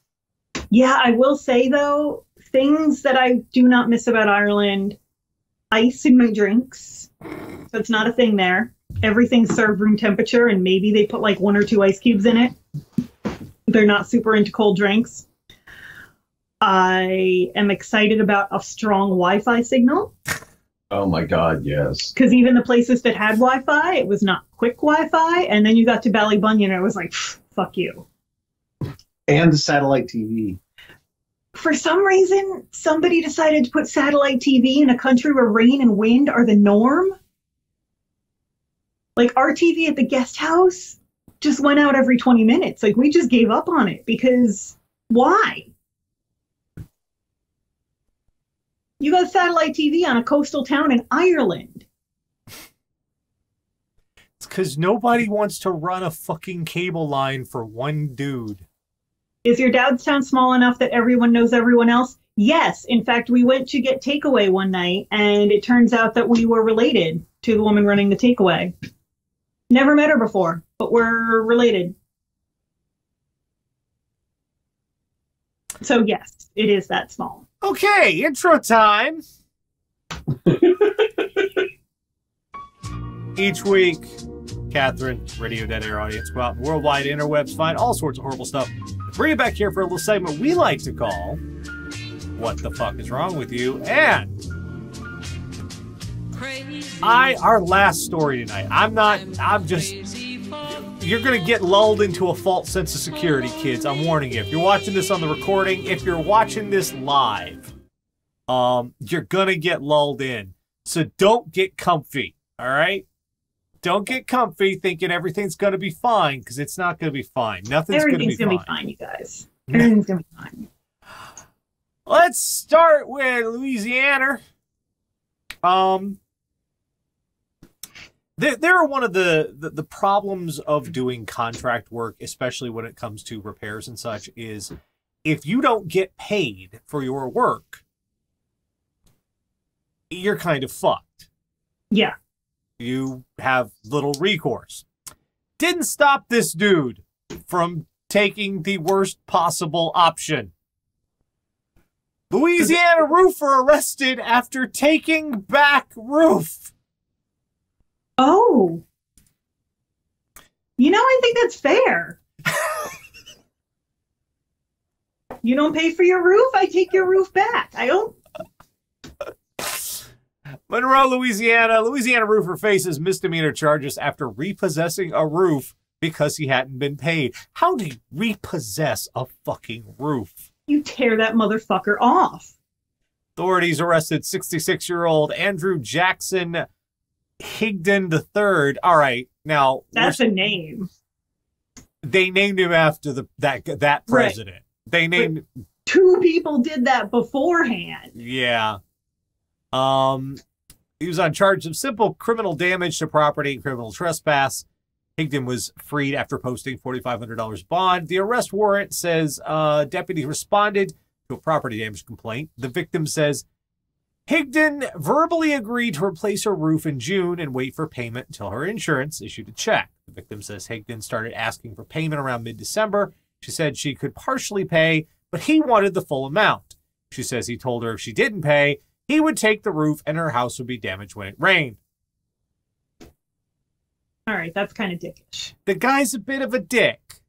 Yeah, I will say though, things that I do not miss about Ireland ice in my drinks. So it's not a thing there. Everything's served room temperature, and maybe they put like one or two ice cubes in it. They're not super into cold drinks. I am excited about a strong Wi Fi signal Oh my God, yes. because even the places that had Wi Fi, it was not quick Wi Fi. And then you got to Ballybunion, and it was like, fuck you. And the satellite TV. For some reason, somebody decided to put satellite TV in a country where rain and wind are the norm. Like our TV at the guest house just went out every 20 minutes. Like we just gave up on it because why? You got satellite TV on a coastal town in Ireland. It's because nobody wants to run a fucking cable line for one dude. Is your dad's town small enough that everyone knows everyone else? Yes. In fact, we went to get takeaway one night, and it turns out that we were related to the woman running the takeaway. Never met her before, but we're related. So, yes, it is that small. Okay, intro time. Each week, Catherine, Radio Dead Air audience, go out in the worldwide interwebs, find all sorts of horrible stuff. Bring it back here for a little segment we like to call What the Fuck is Wrong with You? And I, our last story tonight, I'm not, I'm just, you're going to get lulled into a false sense of security, kids. I'm warning you. If you're watching this on the recording, if you're watching this live, um, you're going to get lulled in. So don't get comfy, all right? Don't get comfy thinking everything's going to be fine because it's not going to be fine. Nothing's going to be fine. Everything's going to be fine. you guys. Everything's going to be fine. Let's start with Louisiana. Um, they're, they're one of the, the, the problems of doing contract work, especially when it comes to repairs and such, is if you don't get paid for your work, you're kind of fucked. Yeah. You have little recourse. Didn't stop this dude from taking the worst possible option. Louisiana roofer arrested after taking back roof. Oh. You know, I think that's fair. you don't pay for your roof, I take your roof back. I don't. Monroe, Louisiana. Louisiana roofer faces misdemeanor charges after repossessing a roof because he hadn't been paid. How do you repossess a fucking roof? You tear that motherfucker off. Authorities arrested 66 year old Andrew Jackson Higdon Third. All right, now That's a name. they named him after the that that Right. president. They named Two people did that beforehand. yeah. Um, he was on charge of simple criminal damage to property and criminal trespass. Higdon was freed after posting $4,500 bond. The arrest warrant says uh, deputy responded to a property damage complaint. The victim says Higdon verbally agreed to replace her roof in June and wait for payment until her insurance issued a check. The victim says Higdon started asking for payment around mid December. She said she could partially pay, but he wanted the full amount. She says he told her if she didn't pay, he would take the roof and her house would be damaged when it rained. All right, that's kind of dickish. The guy's a bit of a dick.